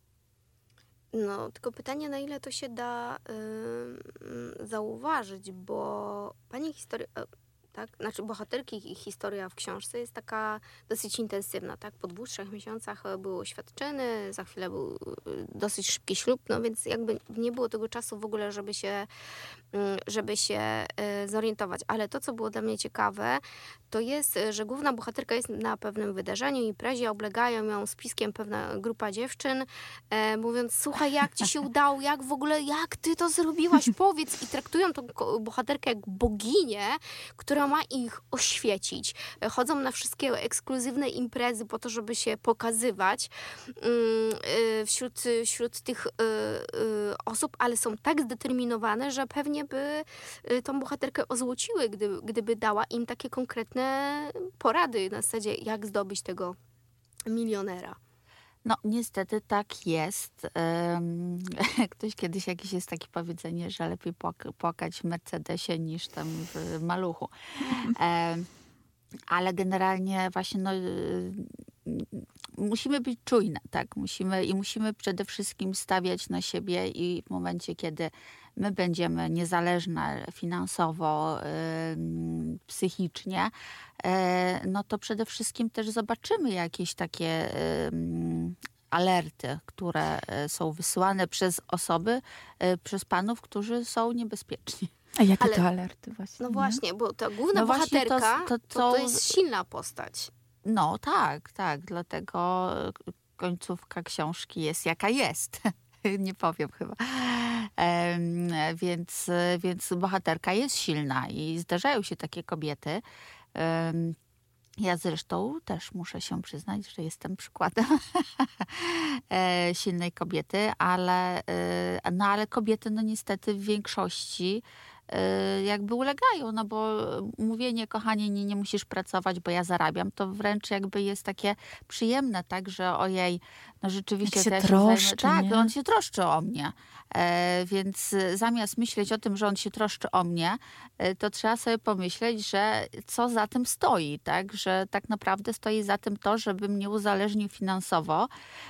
No, tylko pytanie, na ile to się da zauważyć, bo pani historia, tak? Znaczy bohaterki i historia w książce jest taka dosyć intensywna, tak? Po dwóch, trzech miesiącach e, był oświadczony, za chwilę był e, dosyć szybki ślub, no więc jakby nie było tego czasu w ogóle, żeby się, mm, żeby się e, zorientować. Ale to, co było dla mnie ciekawe, to jest, że główna bohaterka jest na pewnym wydarzeniu, imprezie, oblegają ją spiskiem pewna grupa dziewczyn, mówiąc, słuchaj, jak ci się udało, jak w ogóle, jak ty to zrobiłaś, powiedz. I traktują tą bohaterkę jak boginię, która ma ich oświecić. Chodzą na wszystkie ekskluzywne imprezy po to, żeby się pokazywać mm, y, wśród, wśród tych y, y, osób, ale są tak zdeterminowane, że pewnie by tą bohaterkę ozłociły, gdyby, gdyby dała im takie konkretne porady na zasadzie, jak zdobyć tego milionera. No, niestety tak jest. Ktoś kiedyś jakieś jest takie powiedzenie, że lepiej płakać w Mercedesie niż tam w maluchu. Ale generalnie właśnie no, y, musimy być czujne, tak? Musimy i musimy przede wszystkim stawiać na siebie i w momencie, kiedy my będziemy niezależne finansowo, psychicznie, e, no to przede wszystkim też zobaczymy jakieś takie alerty, które e, są wysyłane przez osoby, e, przez panów, którzy są niebezpieczni. A jakie Ale, to alerty właśnie? No właśnie, bo ta główna no bohaterka to, to, to, to, jest silna postać. No tak, tak, dlatego końcówka książki jest jaka jest. nie powiem chyba. Więc, więc bohaterka jest silna i zdarzają się takie kobiety. Ja zresztą też muszę się przyznać, że jestem przykładem e, silnej kobiety, ale, e, no ale kobiety no niestety w większości jakby ulegają, no bo mówienie, kochanie, nie, nie musisz pracować, bo ja zarabiam, to wręcz jakby jest takie przyjemne, tak, że ojej, no rzeczywiście... się troszczy, Tak, on się troszczy o mnie. E, więc zamiast myśleć o tym, że on się troszczy o mnie, e, to trzeba sobie pomyśleć, że co za tym stoi, tak, że tak naprawdę stoi za tym to, żeby mnie uzależnił finansowo